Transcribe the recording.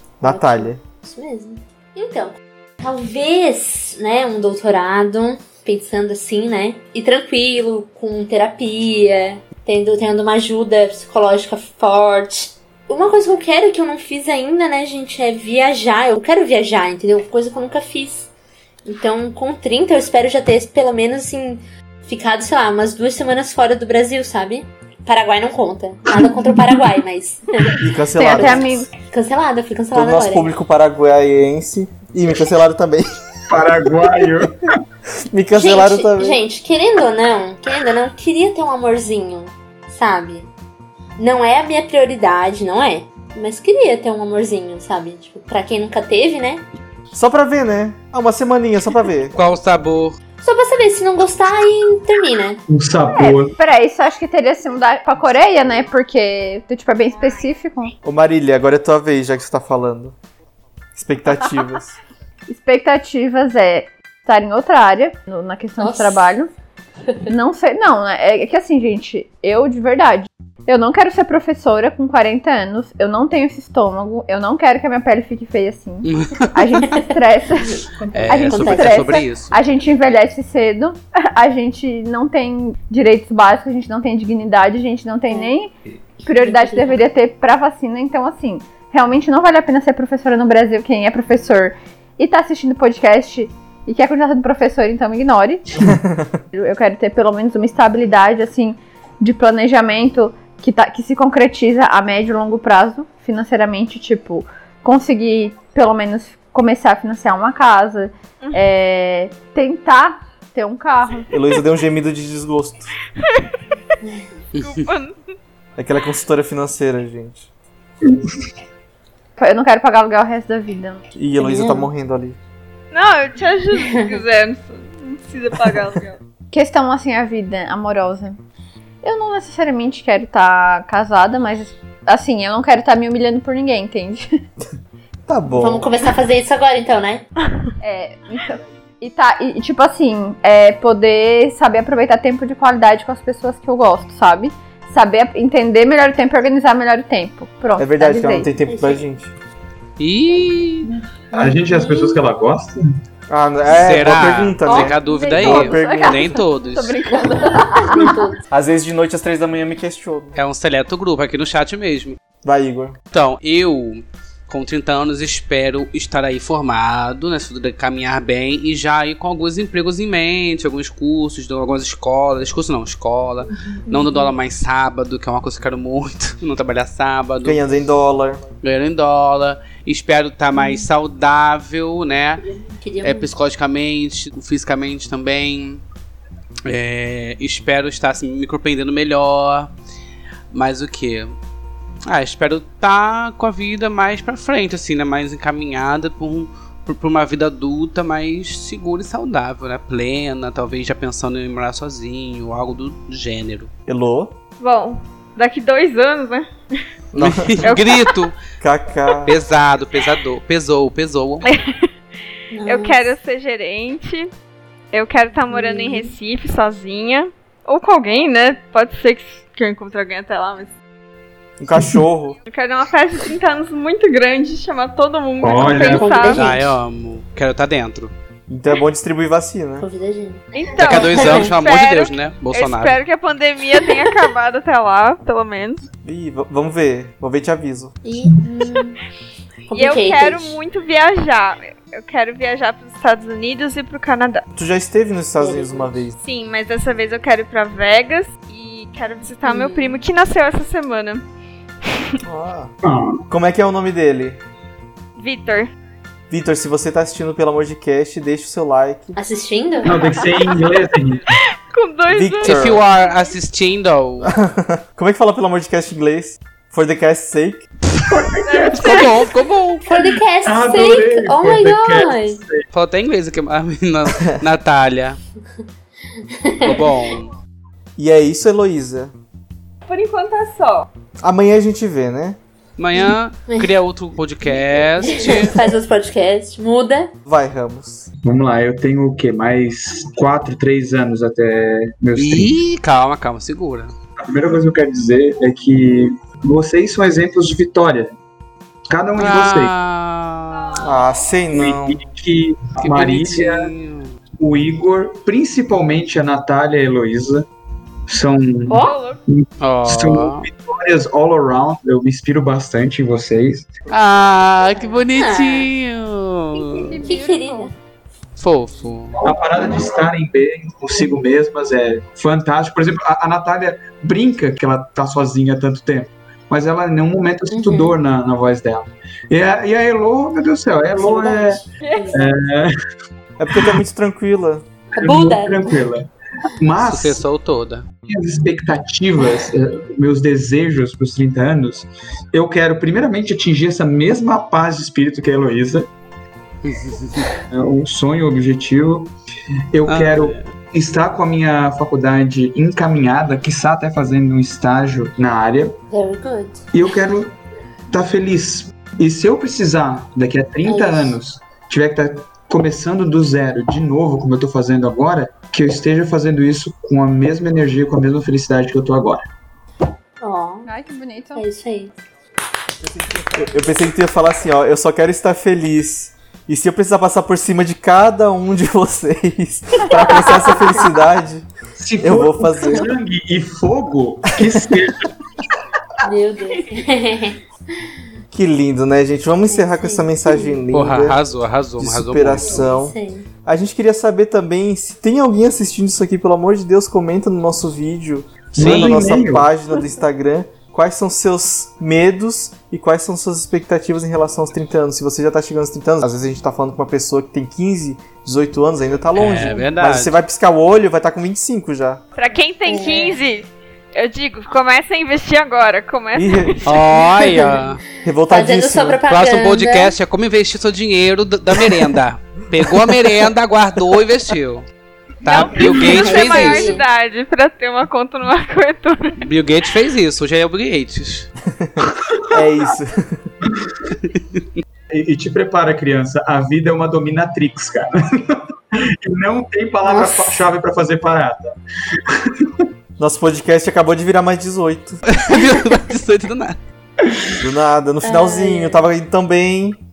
Natália. isso mesmo. Então, talvez, né, um doutorado, pensando assim, né, e tranquilo, com terapia, tendo, tendo uma ajuda psicológica forte. Uma coisa que eu quero que eu não fiz ainda, né, gente, é viajar. Eu quero viajar, entendeu? Coisa que eu nunca fiz. Então, com 30, eu espero já ter pelo menos, assim, ficado, sei lá, umas duas semanas fora do Brasil, sabe? Paraguai não conta. Nada contra o Paraguai, mas. E Tem cancelaram. até amigos. Cancelada, fui cancelada Todo o agora. nosso público paraguaiense. E me cancelaram também. Paraguaio. me cancelaram gente, também. Gente, querendo ou não, querendo ou não, queria ter um amorzinho, sabe? Não é a minha prioridade, não é? Mas queria ter um amorzinho, sabe? Tipo, pra quem nunca teve, né? Só pra ver, né? Ah, uma semaninha, só pra ver. Qual o sabor? Só pra saber, se não gostar, aí termina. Um sabor. Peraí, isso eu acho que teria se mudar pra Coreia, né? Porque, tipo, é bem específico. Ô Marília, agora é tua vez, já que você tá falando. Expectativas. Expectativas é estar em outra área, no- na questão de Nossa. trabalho. Não sei, não, né? É que assim, gente, eu de verdade. Eu não quero ser professora com 40 anos, eu não tenho esse estômago, eu não quero que a minha pele fique feia assim. A gente se estressa. É, a gente se sobre, estressa. sobre isso. a gente envelhece cedo, a gente não tem direitos básicos, a gente não tem dignidade, a gente não tem nem prioridade que deveria ter pra vacina. Então, assim, realmente não vale a pena ser professora no Brasil. Quem é professor e tá assistindo podcast e quer continuar sendo professor, então ignore. Eu quero ter pelo menos uma estabilidade, assim, de planejamento que, tá, que se concretiza a médio e longo prazo, financeiramente, tipo, conseguir pelo menos começar a financiar uma casa, é, tentar ter um carro. Heloísa deu um gemido de desgosto. Desculpa. Aquela consultora financeira, gente. Eu não quero pagar aluguel o resto da vida. E a Heloísa tá Entendeu? morrendo ali. Não, eu te ajudo se quiser. Não precisa pagar aluguel. Questão assim, a vida amorosa. Eu não necessariamente quero estar casada, mas assim, eu não quero estar me humilhando por ninguém, entende? Tá bom. Vamos começar a fazer isso agora, então, né? É, então. E tá, e, e, tipo assim, é poder saber aproveitar tempo de qualidade com as pessoas que eu gosto, sabe? Saber ap- entender melhor o tempo e organizar melhor o tempo. Pronto. tá É verdade que ela avisei. não tem tempo pra gente. Ih, A gente e as pessoas que ela gosta. Ah, é, será? boa pergunta, né? Fica a dúvida aí. Boa pergunta. Nem todos. Tô brincando. Às vezes de noite às três da manhã me questiono. É um seleto grupo aqui no chat mesmo. Vai, Igor. Então, eu, com 30 anos, espero estar aí formado, né? se tudo Caminhar bem e já ir com alguns empregos em mente, alguns cursos, de algumas escolas. Curso não, escola. Não dando aula mais sábado, que é uma coisa que eu quero muito. Não trabalhar sábado. Ganhando em dólar. Ganhando em dólar. Espero estar mais saudável, né? Queria É, muito. psicologicamente, fisicamente também. É, espero estar se me compreendendo melhor. Mas o que? Ah, espero estar com a vida mais pra frente, assim, né? Mais encaminhada por, um- por- por uma vida adulta mais segura e saudável, né? Plena, talvez já pensando em morar sozinho, algo do gênero. Elô? Bom, daqui dois anos, né? Não. Eu- Grito. KK. Pesado, pesador. Pesou, pesou. Eu quero ser gerente. Eu quero estar morando Uhum. em Recife sozinha. Ou com alguém, né? Pode ser que, que eu encontre alguém até lá, mas. Um cachorro. Eu quero uma festa de 30 anos muito grande, chamar todo mundo Olha. pra compensar. Gente. Ah, eu amo. Quero estar dentro. Então é bom distribuir vacina. Convida a gente. Então, Daqui a dois anos, pelo amor de espero- Deus, né? Eu Bolsonaro. espero que a pandemia tenha acabado até lá, pelo menos. Ih, v- vamos ver. Vamos ver te aviso. E, hum, E eu complicated. quero muito viajar. Eu quero viajar para os Estados Unidos e para o Canadá. Tu já esteve nos Estados Unidos uma vez. Sim, mas dessa vez eu quero ir para Vegas e quero visitar Hum. meu primo que nasceu essa semana, Ah. Ah, Como é que é o nome dele? Vitor. Vitor, se você tá assistindo pelo amor de cast, deixa o seu like. Assistindo? não, tem que ser em inglês, Henrique. Com dois Victor. anos. If you are assistindo, Como é que fala pelo amor de cast em inglês? For the cast sake. ficou bom, ficou bom. For the cast Adorei, sake! Oh for my the god! Falou até inglês aqui, a menina Natália. Ficou bom. E é isso, Heloísa. Por enquanto é só. Amanhã a gente vê, né? Amanhã cria outro podcast. Faz outro podcast, muda. Vai, Ramos. Vamos lá, eu tenho o quê? Mais 4, 3 anos até meus 30. Ih, calma, calma, segura. A primeira coisa que eu quero dizer é que vocês são exemplos de vitória. Cada um de vocês. Ah, Ah, sei não. O Henrique, a que Marília, bonitinho. o Igor, principalmente a Natália e a Heloísa. São Ó, Ó. São vitórias all around. Eu me inspiro bastante em vocês. Ah, que bonitinho. Que querida. Fofo. A parada de estarem bem consigo mesmas é fantástica. Por exemplo, a, a Natália brinca que ela tá sozinha há tanto tempo. Mas ela em nenhum momento eu sinto Uhum. dor na, na voz dela. E a, e a Elo, meu Deus do céu, a Elo é, É porque tá muito tranquila. é muito Buda. tranquila. Mas Sucessou toda. minhas expectativas, eh, meus desejos para os 30 anos, eu quero primeiramente atingir essa mesma paz de espírito que a Heloísa. É um sonho, um objetivo. Eu Ah, quero estar com a minha faculdade encaminhada, quiçá até fazendo um estágio na área. Very good. E eu quero estar feliz. E se eu precisar, daqui a 30 É isso. anos, tiver que estar começando do zero de novo, como eu estou fazendo agora, que eu esteja fazendo isso com a mesma energia, com a mesma felicidade que eu estou agora. Ó, Ai, que bonito. é isso aí. Eu pensei que tu ia falar assim, ó. Eu só quero estar feliz. E se eu precisar passar por cima de cada um de vocês pra alcançar essa felicidade, Se eu for vou fazer. sangue e fogo, que seja. Meu Deus. Que lindo, né, gente? Vamos encerrar com essa mensagem Porra, linda. arrasou, arrasou, De arrasou superação. Sim. A gente queria saber também se tem alguém assistindo isso aqui, pelo amor de Deus, comenta no nosso vídeo, Sim. manda na nossa E-mail. página do Instagram, quais são seus medos e quais são suas expectativas em relação aos 30 anos. Se você já tá chegando aos 30 anos, às vezes a gente tá falando com uma pessoa que tem 15, 18 anos, ainda tá longe. É verdade. Mas você vai piscar o olho, vai estar com 25 já. pra quem tem É. 15, eu digo, começa a investir agora. Começa. Ih, re- muito. Olha. Fazendo sua revoltadíssimo. propaganda. Próximo podcast é como investir seu dinheiro da da merenda. Pegou a merenda, guardou e investiu. Tá? Bill Precisa Gates ser maior fez de isso. idade pra ter uma conta numa corretora. Bill Gates fez isso. Hoje é o Bill Gates. É isso. E, e te prepara, criança. A vida é uma dominatrix, cara. E Não tem palavra-chave pra fazer parada. Nosso podcast acabou de virar mais 18. Isso aí do nada. Do nada, no finalzinho, tava indo também.